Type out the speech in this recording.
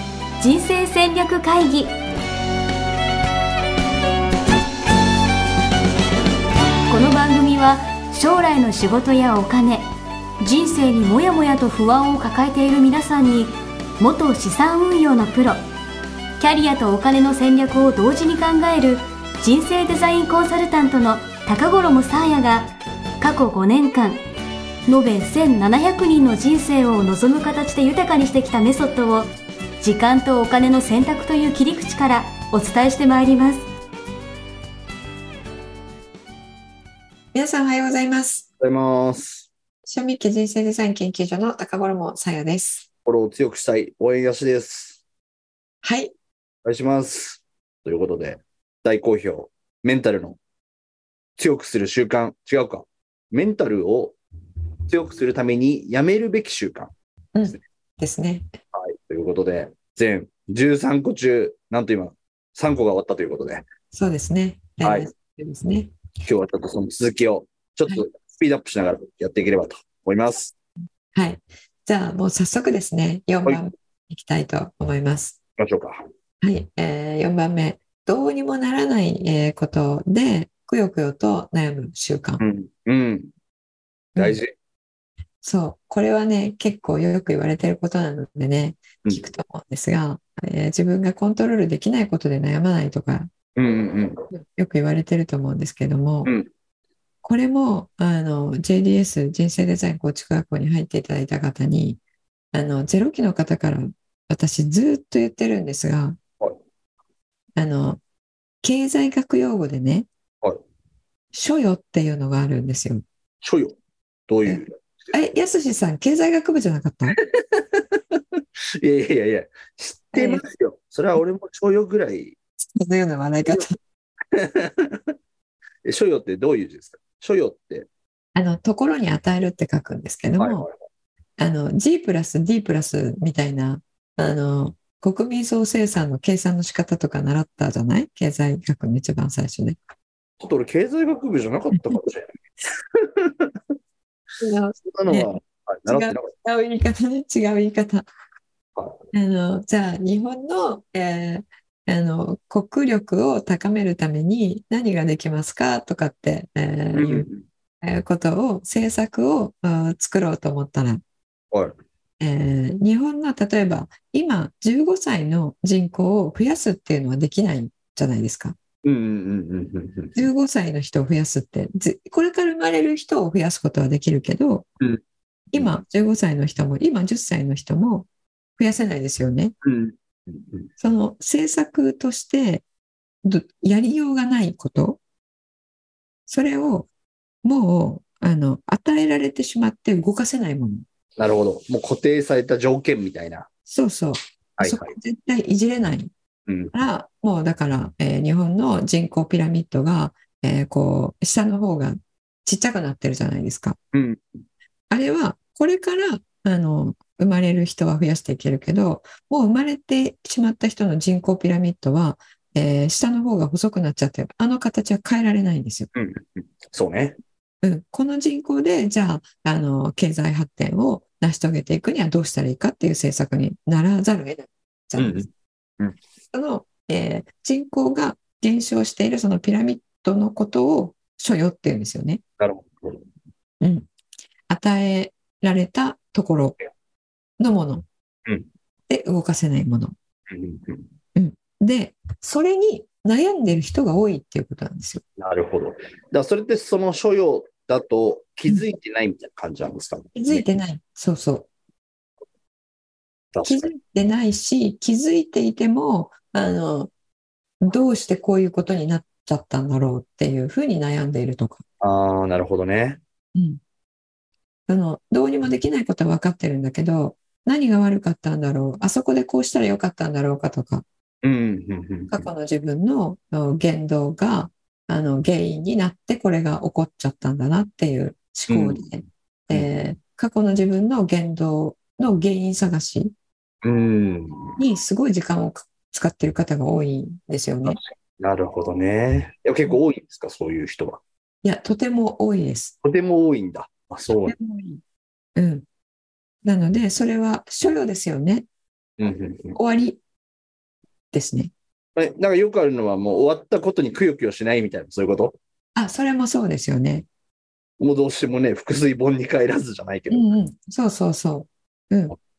人生戦略会議この番組は将来の仕事やお金人生にもやもやと不安を抱えている皆さんに元資産運用のプロキャリアとお金の戦略を同時に考える人生デザインコンサルタントの高頃もさあやが過去5年間延べ1700人の人生を望む形で豊かにしてきたメソッドを時間とお金の選択という切り口からお伝えしてまいります皆さんおはようございます。ございます。賞味期人生デザイン研究所の高頃もさやです。心を強くしたい、応援やしです。はい。お願いします。ということで、大好評、メンタルの強くする習慣、違うか。メンタルを強くするためにやめるべき習慣。ですね。ということで、全13個中、なんと今、3個が終わったということで、そうですね。はい来年ですね。今日はちょっとその続きを、ちょっはとスピードアップしながらやっていければと思います。はい。じゃあもう早速ですね、4はい番いきたいと思います。行きましょうか。はい。え4番目。どうにもならない、えーことで、くよくよと悩む習慣。うん。うん。大事。そう。これはね、結構よく言われてることなのでね、うん聞くと思うんですが、えー自分がコントロールできないことで悩まないとか、うんうんよく言われてると思うんですけども、うんこれもあの JDS 人生デザイン構築学校に入っていただいた方にあのゼロ期の方から私ずっと言ってるんですが、はいあの経済学用語でね、はい所与っていうのがあるんですよ。所与。どういう。え、やすしさん、経済学部じゃなかった いやいやいやいや、知ってますよ。それは俺も所与ぐらい。そのような笑い方。え所与ってどういう字ですか所与って。あの、ところに与えるって書くんですけども、はいはいあの G プラス D プラスみたいなあの国民総生産の計算の仕方とか習ったじゃない経済学の一番最初ね。ちょっと俺、経済学部じゃなかったかもしれない。違うそんなのは、はい、習ってなかっ言い方ね違う言い方。あた。はいのじゃあ日本の,、えーあの国力を高めるために何ができますかとかって、えーうんういうんえーことを政策をあー作ろうと思ったら、はいえー日本の例えば今15歳の人口を増やすっていうのはできないじゃないですか。うんうんうんうんうん15歳の人を増やすってずこれから生まれる人を増やすことはできるけど、うん今15歳の人も今10歳の人も増やせないですよね。うんうんその政策としてどやりようがないことそれをもうあの与えられてしまって動かせないものなるほど。もう固定された条件みたいな。そうそう、はいそこはい。絶対いじれないうんから、もうだから、えー日本の人口ピラミッドが、えーこう、下の方がちっちゃくなってるじゃないですか。うんあれは、これから、あの、生まれる人は増やしていけるけど、もう生まれてしまった人の人口ピラミッドは、えー下の方が細くなっちゃって、あの形は変えられないんですよ。そうね。うん、この人口で、じゃあ、あの、経済発展を成し遂げていくにはどうしたらいいかっていう政策にならざるを得ないじゃないですか。うんうんその、えー人口が減少しているそのピラミッドのことを所与っていうんですよね。なるほど。うん。与えられたところのものうんで動かせないもの。うんうんで、それに悩んでる人が多いっていうことなんですよ。なるほど。だからそれってその所与だと気づいてないみたいな感じなんですか気づいてねない。そうそう。気確かづにいてないし気づいていてもあのどうしてこういうことになっちゃったんだろうっていうふうに悩んでいるとか、ああ、なるほどね。そのどうにもできないことは分かってるんだけど何が悪かったんだろうあそこでこうしたらよかったんだろうかとかうんうんうんうん。過去の自分のあの言動があの原因になってこれが起こっちゃったんだなっていう思考で、えー過去の自分の言動の原因探しうん。にすごい時間をか使ってる方が多いんですよね。なるほどね。いや結構多いんですか、そういう人は。いや、とても多いです。とても多いんだ。あ、そうとても多い。うん。なので、それは所要ですよね。うんうんうん終わりですね。えなんかよくあるのは、もう終わったことにくよくよしないみたいな、そういうことあ、それもそうですよね。もうどうしてもね、腹水本に帰らずじゃないけうど。んうん。そうそうそう。うん。